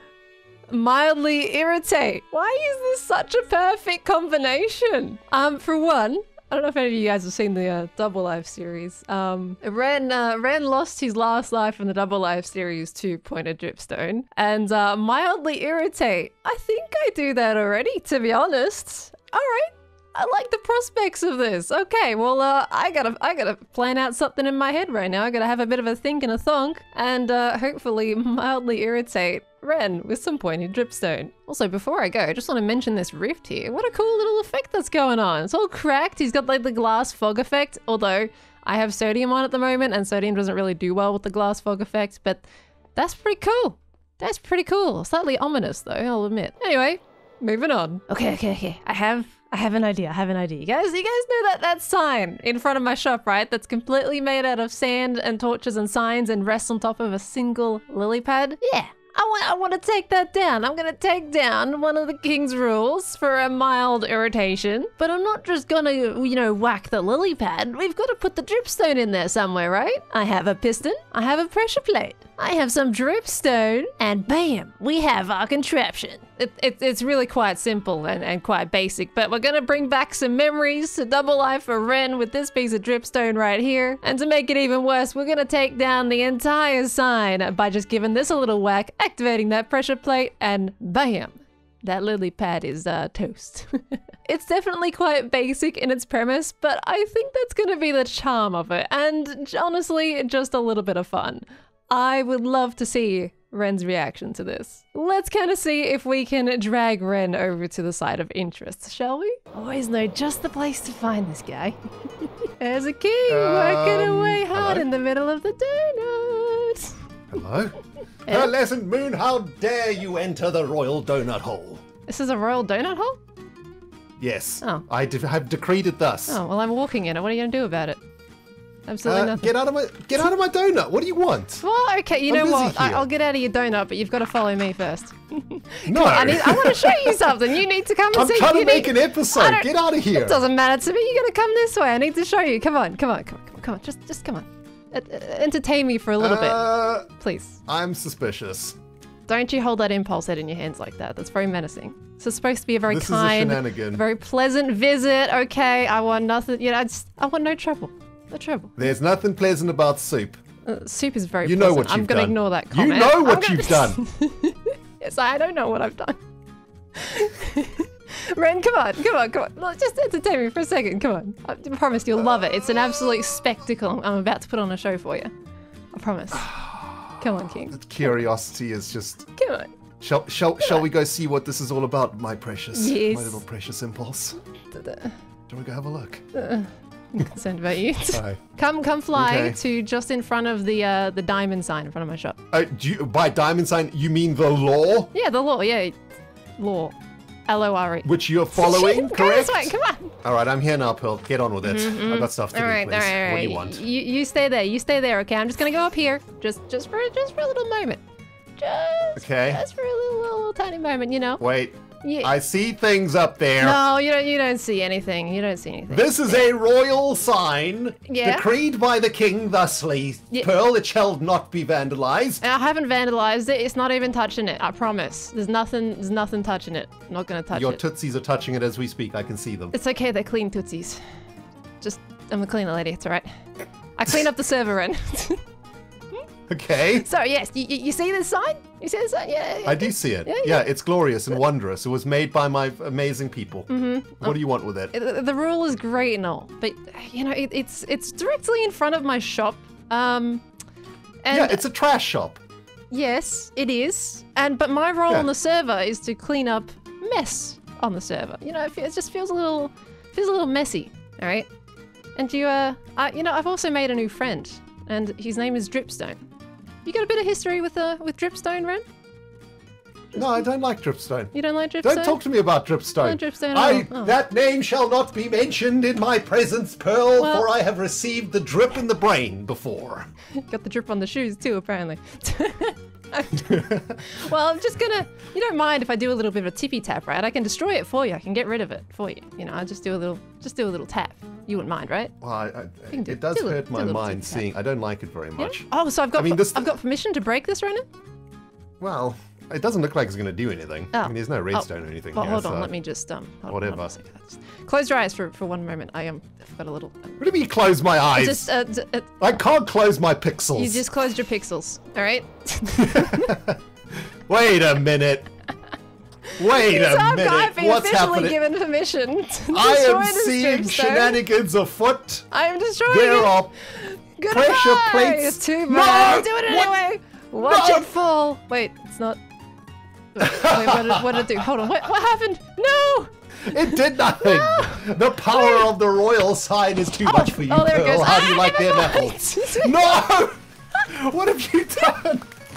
Mildly irritate. Why is this such a perfect combination? Um, for one, I don't know if any of you guys have seen the uh, Double Life series. Um, Ren, uh, Ren lost his last life in the Double Life series to Pointed Dripstone, and uh, mildly irritate. I think I do that already, to be honest. All right, I like the prospects of this. Okay, well, uh, I gotta, I gotta plan out something in my head right now. I gotta have a bit of a think and a thunk, and uh, hopefully mildly irritate Ren with some pointed dripstone. Also, before I go, I just want to mention this rift here. What a cool little effect that's going on. It's all cracked. He's got like the glass fog effect, although I have sodium on at the moment, and sodium doesn't really do well with the glass fog effect, but that's pretty cool. That's pretty cool. Slightly ominous, though, I'll admit. Anyway, moving on. Okay, okay, okay. I have I have an idea. I have an idea. You guys, you guys know that that sign in front of my shop, right? That's completely made out of sand and torches and signs and rests on top of a single lily pad. Yeah. I want, I want to take that down. I'm going to take down one of the king's rules for a mild irritation. But I'm not just going to, you know, whack the lily pad. We've got to put the dripstone in there somewhere, right? I have a piston. I have a pressure plate. I have some dripstone. And bam, we have our contraption. It, it, it's really quite simple and, and quite basic, but we're gonna bring back some memories to Double Life for Ren with this piece of dripstone right here. And to make it even worse, we're gonna take down the entire sign by just giving this a little whack, activating that pressure plate, and bam, that lily pad is uh, toast. it's definitely quite basic in its premise, but I think that's going to be the charm of it, and honestly, just a little bit of fun. I would love to see Ren's reaction to this. Let's kind of see if we can drag Ren over to the side of interest, shall we? Always know just the place to find this guy. There's a king working Um, away hard hello? in the middle of the donut. Hello? Pearlescent Moon, how dare you enter the royal donut hole? This is a royal donut hole? Yes, Oh. I de- have decreed it thus. Oh, well, I'm walking in it. What are you going to do about it? Absolutely Uh, nothing. get out of my get out of my donut. What do you want? Well, okay, you I'm know what? I, here. I'll get out of your donut, but you've got to follow me first. No, I need. I want to show you something. You need to come and I'm see. trying you to make need- an I episode. Get out of here. It doesn't matter to me. You are going to come this way. I need to show you. Come on, come on, come on, come on, come on. Just, just come on. Uh, entertain me for a little Uh, bit, please. I'm suspicious. Don't you hold that impulse head in your hands like that. That's very menacing. This is supposed to be a very This is a kind, very pleasant visit. Okay, I want nothing. You know, I just, I want no trouble. No trouble. There's nothing pleasant about soup. Uh, soup is very. You know pleasant. what I'm gonna done. ignore that comment. You know I'm what gonna- you've done. yes, I don't know what I've done. Ren, come on, come on, come on. Look, Just entertain me for a second. Come on. I promise you'll love it. It's an absolute spectacle I'm about to put on a show for you. I promise. Come on, King. Curiosity is just. Come on. Shall shall shall we go see what this is all about, my precious, Yes. my little precious impulse? Shall we go have a look? I'm concerned about you. Come, come fly Okay. to just in front of the uh, the diamond sign in front of my shop. Uh, do you, by diamond sign, you mean the law, Yeah, the law. Yeah, law. L O R E. which you're following, correct? this way. Come on. All right, I'm here now, Pearl. Get on with it. Mm-hmm. I've got stuff to All do, right, please. all right, all What do you want? You, you stay there. You stay there. Okay, I'm just gonna go up here, just just for just for a little moment, just Okay. just for a little, little, little tiny moment. You know. Wait, Yeah. I see things up there. No, you don't. You don't see anything. You don't see anything. This is a royal sign, Yeah. decreed by the king thusly. Yeah. Pearl, it shall not be vandalized. I haven't vandalized it. It's not even touching it. I promise. There's nothing. There's nothing touching it. I'm not gonna touch Your it. Your tootsies are touching it as we speak. I can see them. It's okay. They're clean tootsies. Just I'm a cleaner lady. It's alright. I clean up the server end. Okay. so yes, you, you see this sign? You see this sign? Yeah. yeah. I do see it. Yeah, Yeah, yeah. it's glorious and wondrous. It was made by my amazing people. Mm-hmm. What do you want with it? the, the rule is great and all, but you know it, it's it's directly in front of my shop. Um, and yeah, it's a trash shop. yes, it is. And but my role on the server is to clean up mess on the server. You know, it, it just feels a little feels a little messy. All right. And you uh, I, you know, I've also made a new friend, and his name is Dripstone. You got a bit of history with uh with Dripstone, Ren? No, I don't like Dripstone. You don't like Dripstone? Don't talk to me about Dripstone. Oh, Dripstone, I, oh. That name shall not be mentioned in my presence, Pearl, Well- for I have received the drip in the brain before. Got the drip on the shoes too, apparently. well, I'm just gonna. You don't mind if I do a little bit of a tippy tap, right? I can destroy it for you. I can get rid of it for you. You know, I just do a little, just do a little tap. You wouldn't mind, right? Well, I, I, do- it does do hurt do my little mind seeing. I don't like it very much. Oh, so I've got, I mean, this, I've got permission to break this right. Well, it doesn't look like it's going to do anything. I Oh. mean, there's no Oh, redstone or anything Well, here. hold on. so- Let me just um. on, on Whatever. Just close your eyes for, for one moment. I um, I've got a little. Um, What do you mean close my eyes? just uh, d- uh, I can't close my pixels. you just closed your pixels. All right. Wait a minute. Wait so a minute. I've been What's officially happening? given permission. To I am seeing shenanigans afoot. I am destroying There it. are Goodbye! pressure plates. It's too No! bad. I'm doing it What? anyway. Watch No! it fall. Wait, it's not. Wait, what did, what did it do? Hold on. What, what happened? No! It did nothing. The power of the royal sign is too much for you, oh, there it goes. How do you Ah, like their no! What have you done?